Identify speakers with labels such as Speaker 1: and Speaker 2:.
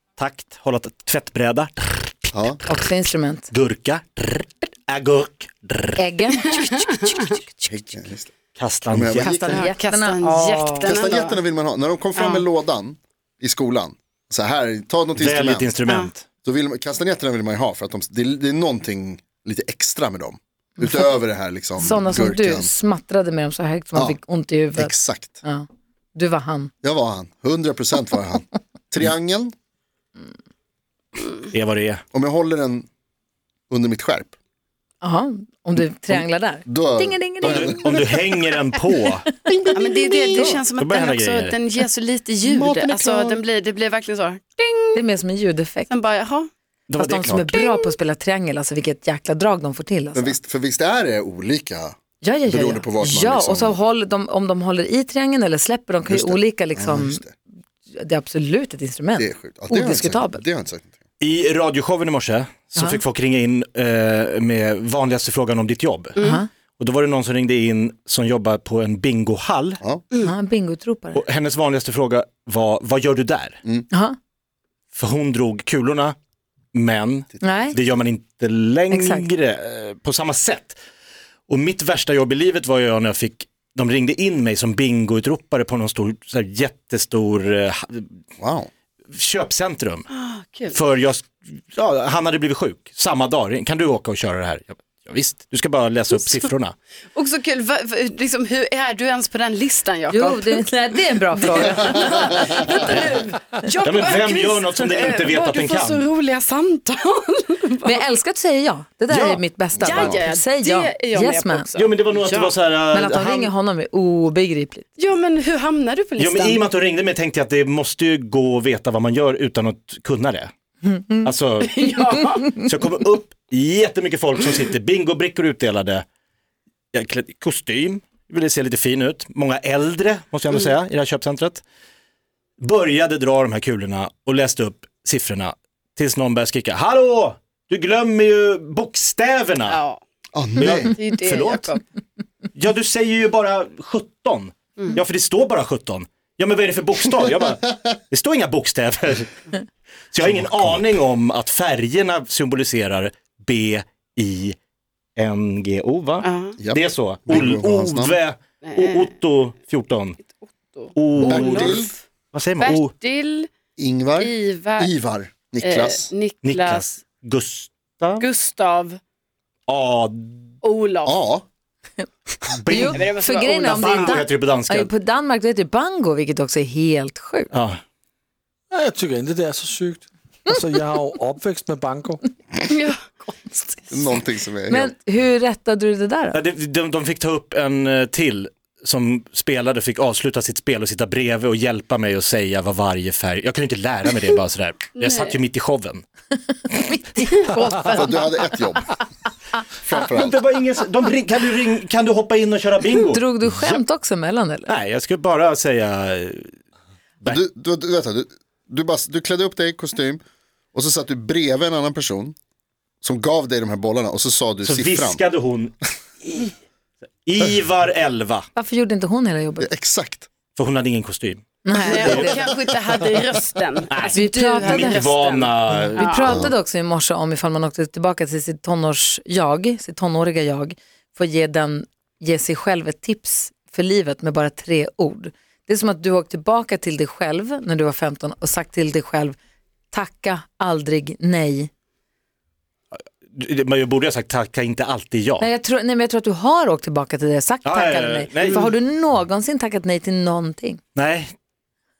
Speaker 1: takt, hålla t- tvättbräda,
Speaker 2: Ja.
Speaker 3: Också instrument.
Speaker 1: gurka, agurk,
Speaker 3: Äggen.
Speaker 2: Ja, just det.
Speaker 1: kastanjett.
Speaker 2: Ja, men-
Speaker 4: Kastanjetterna.
Speaker 2: Kastanjetterna vill man ha. När de kom fram med lådan i skolan, så här, ta något
Speaker 1: Välj
Speaker 2: instrument.
Speaker 1: ett instrument.
Speaker 2: Då vill, man- kastanjetterna vill man ju ha för att de, det, är- det är någonting lite extra med dem. Utöver det här liksom.
Speaker 3: Sådana som
Speaker 2: gurkan.
Speaker 3: du smattrade med dem så högt som man
Speaker 2: Ja.
Speaker 3: fick ont i huvudet.
Speaker 2: Exakt,
Speaker 3: Ja. Du var han.
Speaker 2: jag var han. 100% var jag han. Triangeln,
Speaker 1: Det är vad det är.
Speaker 2: om jag håller den under mitt skärp,
Speaker 3: Jaha, om du trianglar där.
Speaker 2: då...
Speaker 3: Dingelingeling.
Speaker 1: Om du hänger den på.
Speaker 4: Ja, men det, det, det känns som
Speaker 1: Då
Speaker 4: att
Speaker 1: börjar
Speaker 4: den,
Speaker 1: hända
Speaker 4: också,
Speaker 1: grejer.
Speaker 4: den ger så lite ljud. Alltså, den blir, det blir verkligen så.
Speaker 3: Det är mer som en ljudeffekt.
Speaker 4: Sen bara, jaha.
Speaker 1: Då var
Speaker 3: Fast
Speaker 1: det
Speaker 3: de som är
Speaker 1: klart.
Speaker 3: bra på att spela triangel, alltså vilket jäkla drag de får till. Alltså.
Speaker 2: Men visst, för visst är det olika?
Speaker 3: ja, ja, ja, ja.
Speaker 2: beroende på vart man
Speaker 3: ja,
Speaker 2: liksom-
Speaker 3: och så håller de, om de håller i triangeln eller släpper, de kan
Speaker 2: Just
Speaker 3: ju
Speaker 2: det.
Speaker 3: olika
Speaker 2: Ja,
Speaker 3: liksom.
Speaker 2: just det.
Speaker 3: det är absolut ett instrument.
Speaker 2: Det är sjukt. Ja, det har jag inte sagt-
Speaker 3: Odiskutabelt.
Speaker 2: Det har jag inte sagt någonting om.
Speaker 1: I radioshowen i morse så
Speaker 3: Ja.
Speaker 1: fick folk ringa in eh, med vanligaste frågan om ditt jobb.
Speaker 3: Mm.
Speaker 1: Och då var det någon som ringde in som jobbar på en bingohall.
Speaker 3: Ja, en bingotropare.
Speaker 1: Och hennes vanligaste fråga var, vad gör du där?
Speaker 3: Jaha,
Speaker 1: För hon drog kulorna, men
Speaker 3: Nej,
Speaker 1: det gör man inte längre
Speaker 3: Exakt.
Speaker 1: eh, på samma sätt. Och mitt värsta jobb i livet var jag när jag fick, de ringde in mig som bingoutropare på någon stor, så här, jättestor eh, ha-
Speaker 2: Wow.
Speaker 1: köpcentrum.
Speaker 4: kul.
Speaker 1: För jag, ja, han hade blivit sjuk samma dag, kan du åka och köra det här? Jag, bara, ja, visst, du ska bara läsa upp siffrorna.
Speaker 4: Och så kul, va, va, liksom, hur är du ens på den listan Jakob?
Speaker 3: jo, det, nej, det är en bra fråga.
Speaker 4: Jakob
Speaker 1: Ja, men vem
Speaker 4: Öqvist,
Speaker 1: gör något som den inte
Speaker 4: eh,
Speaker 1: vet
Speaker 4: vad
Speaker 1: att den
Speaker 4: Du
Speaker 1: kan?
Speaker 4: får så roliga samtal.
Speaker 3: Men jag älskar att säga ja. Det där
Speaker 1: Ja.
Speaker 3: är mitt bästa.
Speaker 4: Ja, ja,
Speaker 3: Säg
Speaker 4: det
Speaker 3: ja.
Speaker 4: är jag med
Speaker 3: Yes
Speaker 4: på
Speaker 3: man.
Speaker 4: också. Alltså,
Speaker 1: Jo men det var nog att det var så här, eh,
Speaker 3: Men att de
Speaker 1: han-
Speaker 3: ringer honom är obegripligt.
Speaker 4: Ja, men hur hamnar du på
Speaker 1: Jo,
Speaker 4: listan?
Speaker 1: men I och med att de ringde mig tänkte jag att det måste ju gå att veta vad man gör utan att kunna det.
Speaker 4: Mm-hmm.
Speaker 1: Alltså, Så jag kommer upp jättemycket folk som sitter, bingobrickor utdelade, jag är klädd i kostym, ville se lite fin ut, många äldre måste jag ändå
Speaker 4: Mm.
Speaker 1: säga i det här köpcentret. Började dra de här kulorna och läste upp siffrorna tills någon började skrika, hallå, du glömmer ju bokstäverna.
Speaker 4: Ja,
Speaker 2: Ah, nej.
Speaker 4: det är ju det
Speaker 1: Förlåt?
Speaker 4: Jakob.
Speaker 1: Ja, du säger ju bara 17.
Speaker 3: Mm.
Speaker 1: Ja, för det står bara 17. Ja, men vad är det för bokstav? Jag bara, det står inga bokstäver. Så jag har ingen aning om att färgerna symboliserar B, I, N, G, O, va?
Speaker 4: Ja.
Speaker 2: Japp.
Speaker 1: Det är så.
Speaker 2: Bingo
Speaker 1: Ol-
Speaker 2: var hans namn.
Speaker 1: Ove, o, Otto, 14. O,
Speaker 2: Bertil,
Speaker 1: vad säger man? O,
Speaker 4: Bertil,
Speaker 2: Ingvar,
Speaker 4: Ivar,
Speaker 2: Ivar,
Speaker 4: eh,
Speaker 2: Niklas,
Speaker 1: Niklas,
Speaker 4: Niklas,
Speaker 1: Gustav,
Speaker 4: Gustav,
Speaker 1: Ad,
Speaker 4: Olof.
Speaker 2: A.
Speaker 3: Jo,
Speaker 4: det måste
Speaker 3: för
Speaker 4: vara
Speaker 3: grejen är om det
Speaker 1: Bango
Speaker 3: är
Speaker 1: heter det
Speaker 3: Dan-
Speaker 1: på danska.
Speaker 3: Ja, på Danmark, då heter det bango, vilket också är helt sjukt.
Speaker 1: Ja.
Speaker 5: Nej, jag tycker inte det är så sykt. Alltså, jag har ju uppväxt med banko.
Speaker 4: Ja.
Speaker 2: Någonting som är
Speaker 3: Men hur rättade du det där då?
Speaker 1: Ja, det- De, de fick ta upp en eh, till som spelade, fick avsluta sitt spel och sitta bredvid och hjälpa mig att säga vad varje färg, jag kunde inte lära mig det bara sådär. Jag satt ju mitt i showen.
Speaker 2: För att du hade ett jobb. Framförallt.
Speaker 1: Det var ingen, de, ring- kan, du ring, kan du hoppa in och köra bingo?
Speaker 3: Drog du skämt också mellan eller?
Speaker 1: Nej, jag skulle bara säga, eh,
Speaker 2: Du, du, du, vänta, du, du, bara, du klädde upp dig i kostym och så satt du bredvid en annan person som gav dig de här bollarna och så sa du
Speaker 1: så
Speaker 2: siffran.
Speaker 1: viskade hon i, Ivar 11,
Speaker 3: Varför gjorde inte hon hela jobbet?
Speaker 2: Exakt.
Speaker 1: för hon hade ingen kostym.
Speaker 3: Nej,
Speaker 4: Nej, och kanske inte hade rösten. Alltså,
Speaker 3: vi
Speaker 4: du hade
Speaker 3: pratade-
Speaker 4: rösten.
Speaker 1: Ivana,
Speaker 3: Vi pratade också i morse om ifall man åkte tillbaka till sitt tonårs-jag, sitt tonåriga jag, för att ge, den, ge sig själv ett tips för livet med bara tre ord. Det är som att du åkt tillbaka till dig själv när du var 15 och sagt till dig själv, tacka aldrig nej.
Speaker 1: man borde ha sagt tacka inte alltid ja.
Speaker 3: Nej, jag tror, nej men jag tror att du har åkt tillbaka till det och sagt
Speaker 1: Ja,
Speaker 3: tacka
Speaker 1: ja, ja,
Speaker 3: aldrig nej.
Speaker 1: nej.
Speaker 3: För har du någonsin tackat nej till någonting?
Speaker 1: Nej.